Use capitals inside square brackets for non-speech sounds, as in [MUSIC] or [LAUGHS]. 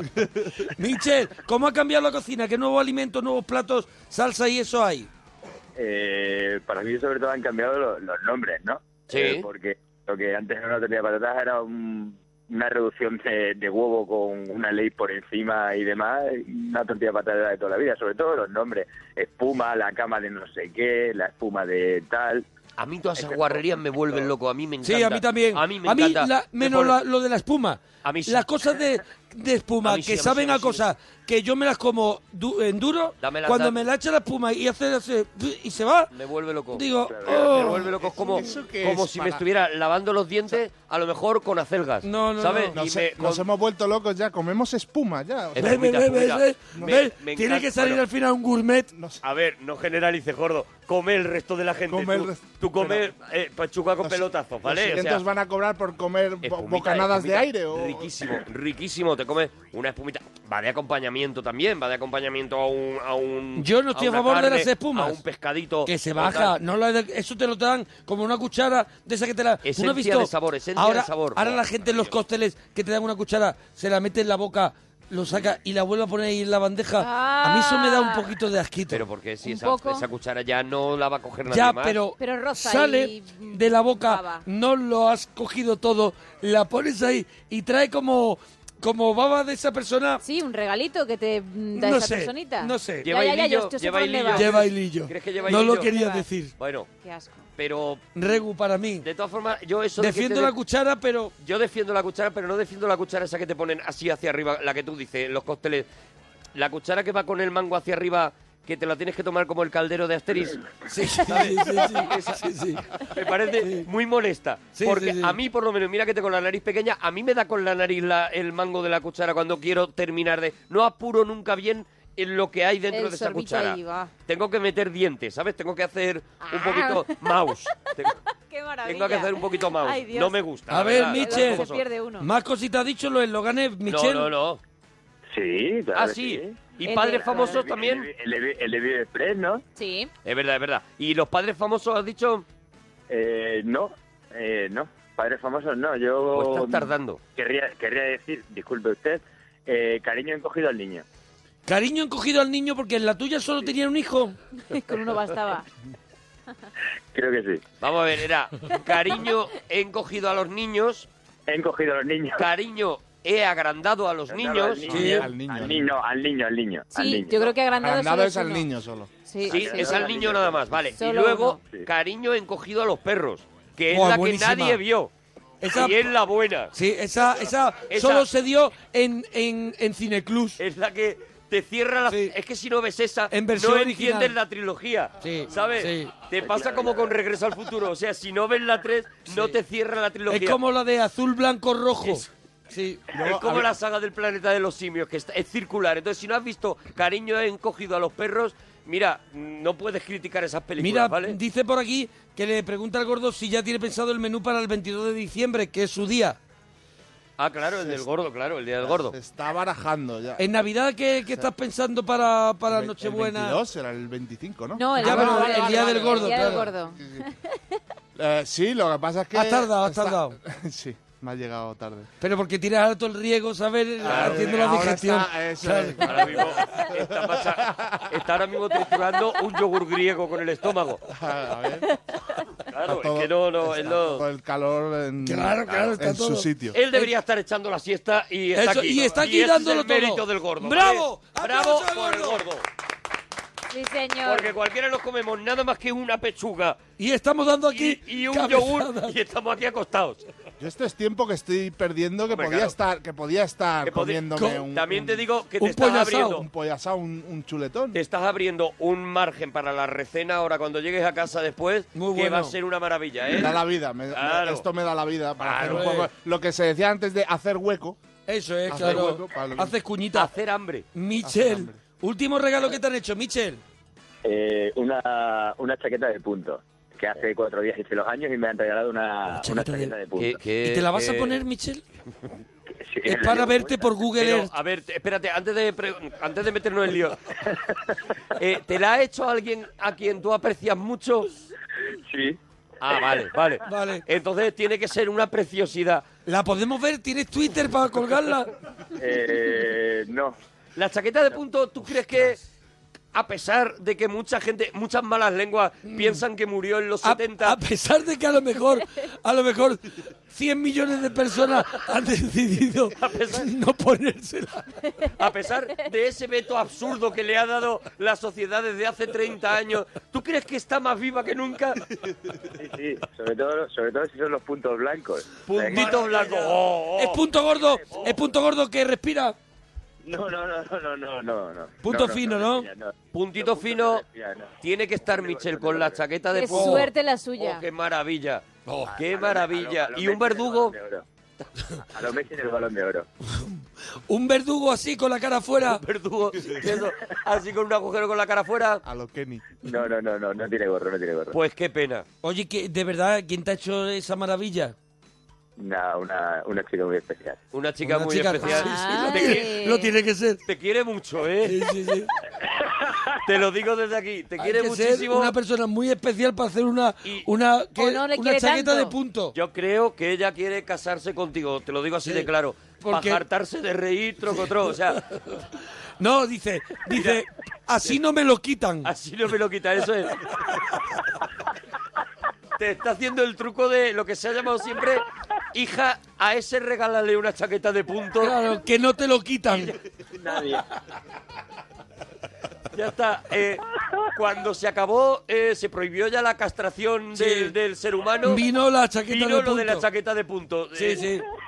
Michel, ¿cómo ha cambiado la cocina? ¿Qué nuevos alimentos, nuevos platos, salsa y eso hay? Eh, para mí sobre todo han cambiado lo- los nombres, ¿no? Sí. Eh, porque lo que antes era una tortilla de patatas era un- una reducción de, de huevo con una ley por encima y demás, una tortilla de patatas de toda la vida, sobre todo los nombres, espuma, la cama de no sé qué, la espuma de tal. A mí todas esas guarrerías me vuelven loco. A mí me encanta. Sí, a mí también. A mí me a mí encanta. la- Me menos pone- la- lo de la espuma. A mí sí. Las cosas de, de A espuma mí sí, a que mí sí, saben a a, mí sí. cosas que yo me las como du- en duro, Dámela, cuando dame. me la echa la espuma y hace, hace- y se va, Me vuelve loco. Digo, me oh. vuelve loco. Es como, ¿Eso qué como es si me para- estuviera lavando los dientes, a lo mejor con acelgas. No, no, ¿sabes? Nos, Y me- nos con- hemos vuelto locos ya, comemos espuma ya. o sea, ve, ve, espumita, ve, espumita. ve, Me- ve, me tiene encanta- que salir bueno. al final un gourmet. A ver, no generalices, gordo. Come el resto de la gente. Come el tú, resto. tú come eh, pachuca con pelotazos, ¿vale? Los O sea, siguientes van a cobrar por comer bo- espumita, bocanadas de espumita. aire o... Riquísimo, riquísimo. Te comes una espumita. Va de acompañamiento también, va de acompañamiento a un. A un Yo no estoy a una favor de carne, las espumas. A un pescadito. Que se o baja, tal. no la de- eso te lo dan como una cuchara de esa que te la. ¿tú no has Esencia visto? de sabor, esencia ahora, de sabor. Ahora la gente en los cócteles que te dan una cuchara, se la mete en la boca, lo saca y la vuelve a poner ahí en la bandeja. A Ah. mí eso me da un poquito de asquito. Pero porque si Ah. Un esa, poco. esa cuchara ya no la va a coger nadie Ya, más. pero, Pero roza sale y, de la boca, baba. no lo has cogido todo, la pones ahí y trae como, como baba de esa persona. Sí, un regalito que te mm, da No esa sé, personita. no sé. Ya, ya, ya, yo, yo sé por dónde vas. Lleva hilillo. ¿Crees que lleva no lo hilillo? quería Lleva. decir. Bueno, Qué asco. pero Regu para mí. de todas formas, yo eso de que Defiendo te la de- cuchara, pero Yo defiendo la cuchara, pero no defiendo la cuchara esa que te ponen así hacia arriba, la que tú dices, en los cócteles. La cuchara que va con el mango hacia arriba, que te la tienes que tomar como el caldero de Asterix. Sí, sí, sí, [LAUGHS] sí, sí, sí. Me parece muy molesta. Sí, porque sí, sí. a mí, por lo menos, mira que tengo la nariz pequeña, a mí me da con la nariz la- el mango de la cuchara cuando quiero terminar de. No apuro nunca bien en lo que hay dentro El de esa sorbito cuchara. ahí va. Tengo que meter dientes, ¿sabes? Tengo que hacer Ah. un poquito mouse. Tengo, ¡Qué maravilla! tengo que hacer un poquito mouse. Ay, Dios. no me gusta. A la ver, verdad, las Michel. cosas como son. Más cositas ha dicho los esloganes, Michel. no, no. [LAUGHS] Sí, claro Ah, que sí. Y El padres de- famosos El de- también. El de, el de Vive Express, ¿no? Sí. Es verdad, es verdad. ¿Y los padres famosos has dicho? Eh, no, eh, no. Padres famosos, no. Yo. Pues estás tardando. Querría, querría decir, disculpe usted, eh, cariño encogido al niño. Cariño encogido al niño porque en la tuya solo tenían un hijo. [LAUGHS] Con uno bastaba. Creo que sí. Vamos a [LAUGHS] ver, era cariño he encogido a los niños. He encogido a los niños. Cariño he agrandado a los niños. Al niño, al niño, al niño, al niño, al niño. Sí, yo creo que agrandado, solo es uno. solo. Sí. Sí, es al niño nada más, vale. Y Solo luego, uno. cariño encogido a los perros, que es Buah, la que buenísima. nadie vio. Esa- Y es la buena. Sí, esa, esa, Esa- solo se dio en, en, en Cineclus. Es la que te cierra la... Es que si no ves esa, En no versión original. entiendes la trilogía. Sí, ¿Sabes? sí. Te pasa como con Regreso al Futuro. O sea, si no ves la 3, no te cierra la trilogía. Es como la de azul, blanco, rojo. Sí. [LAUGHS] Es como la saga del planeta de los simios, que está- es circular. Entonces, si no has visto Cariño he encogido a los perros, mira, no puedes criticar esas películas, Mira, ¿vale? dice por aquí que le pregunta al gordo si ya tiene pensado el menú para el 22 de diciembre, que es su día. Ah, claro, el del gordo, claro, el día del gordo. Se está barajando ya. ¿En Navidad qué, qué estás pensando para, para Nochebuena? El 22 era el 25, ¿no? No, el, Ya, gordo, pero vale, el vale, día vale, del gordo, El día del claro. gordo. Eh, sí, lo que pasa es que... Has tardado, has está- tardado. [LAUGHS] sí, me ha llegado tarde. Ah, Pero porque tienes alto el riego, ¿sabes? Ah, Haciendo Ah, la ahora digestión. está- eso Claro. es. eh, Ahora mismo está, pasa- está ahora mismo triturando un yogur griego con el estómago. [LAUGHS] Ah, A ver, Claro, todo- es que no, no, él está no- todo el calor en, Claro, claro, está en su todo. sitio. Él debería estar echando la siesta y está Eso, aquí. y está aquí ese es dándolo el mérito todo. del gordo. ¡Bravo! ¿vale? ¡Aplauso ¡Bravo al por el gordo! gordo! Sí, señor. Porque cualquiera nos comemos nada más que una pechuga Y estamos dando aquí y, y un yogur cabezadas. y estamos aquí acostados. Yo esto es tiempo que estoy perdiendo que Hombre, podía claro. estar que podía estar Que podi- comiéndome un, También te digo que te un estás pollo asado. abriendo un pollasao, un, un chuletón. te estás abriendo un margen para la recena ahora cuando llegues a casa después, Muy que bueno. va a ser una maravilla, ¿eh? Me da la vida, me- me- Claro. esto me da la vida para Claro. eh. hacer un poco lo que se decía antes de hacer hueco. Eso es, Hace claro. hueco para lo que- Haces cuñita. Hacer hambre. Michel, hambre. último regalo que te han hecho, Michel. Eh, una, una chaqueta de punto, que hace cuatro días hice los años y me han regalado una, una chaqueta chaqueta, de- de, Que- punto. que- ¿Y te la vas a que- poner, Michel? Sí, Es la para llevo verte puesta. por Google Pero, Earth. a ver, te- espérate, antes de, pre- antes de meternos en [LAUGHS] lío. Eh, ¿Te la ha hecho alguien a quien tú aprecias mucho? Sí. Ah, vale, vale. Vale. Entonces tiene que ser una preciosidad. ¿La podemos ver? ¿Tienes Twitter para colgarla? Eh, no. La chaqueta de punto, ¿tú crees que, a pesar de que mucha gente, muchas malas lenguas piensan que murió en los Mm. A, 70, a pesar de que a lo mejor, a lo mejor 100 millones de personas [LAUGHS] han decidido pesar- no ponérsela. a pesar de ese veto absurdo que le ha dado la sociedad desde hace 30 años, ¿tú crees que está más viva que nunca? Sí, sí. Sobre todo, sobre todo si son los puntos blancos. Puntito blanco. Oh, oh. Es punto gordo, es punto gordo que respira. No, no, no, no, no, no, no. Punto fino, ¿no? ya, Puntito Los puntos fino. no decían, no. Tiene que estar Michel con la chaqueta de Qué punto. suerte la suya. Oh, qué maravilla. Oh, qué A lo- maravilla. a lo- a lo Messi en y un el verdugo. Balón de Oro. A los Messi en el balón de oro. Un verdugo así con la cara afuera. Un verdugo. eso, así con un agujero con la cara afuera. A lo Kenny. No, no, no, no, no tiene gorro, no tiene gorro. Pues qué pena. Oye, que de verdad, ¿quién te ha hecho esa maravilla? Una, una, una chica muy especial. Una chica Una muy chica- especial. Sí, sí, lo Ay. tiene- lo tiene que ser. Te quiere mucho, Sí, ¿eh? sí, sí. [LAUGHS] Te lo digo desde aquí. Te quiere Hay que ser muchísimo. una persona muy especial para hacer una Y- una, O no una le quiere chaqueta tanto. de punto. Yo creo que ella quiere casarse contigo. Te lo digo así de claro. porque- Para hartarse de reír, trocotro. O sea, [LAUGHS] No, dice, dice, así no me lo quitan. Así no me lo quita, eso es. Te está haciendo el truco de lo que se ha llamado siempre, hija, a ese regálale una chaqueta de punto. Claro, que no te lo quitan. Nadie. Ya está. Eh, cuando se acabó, eh, se prohibió ya la castración Sí. del, del ser humano. Vino la chaqueta Vino de lo punto. de la chaqueta de punto. Sí, Eh, sí.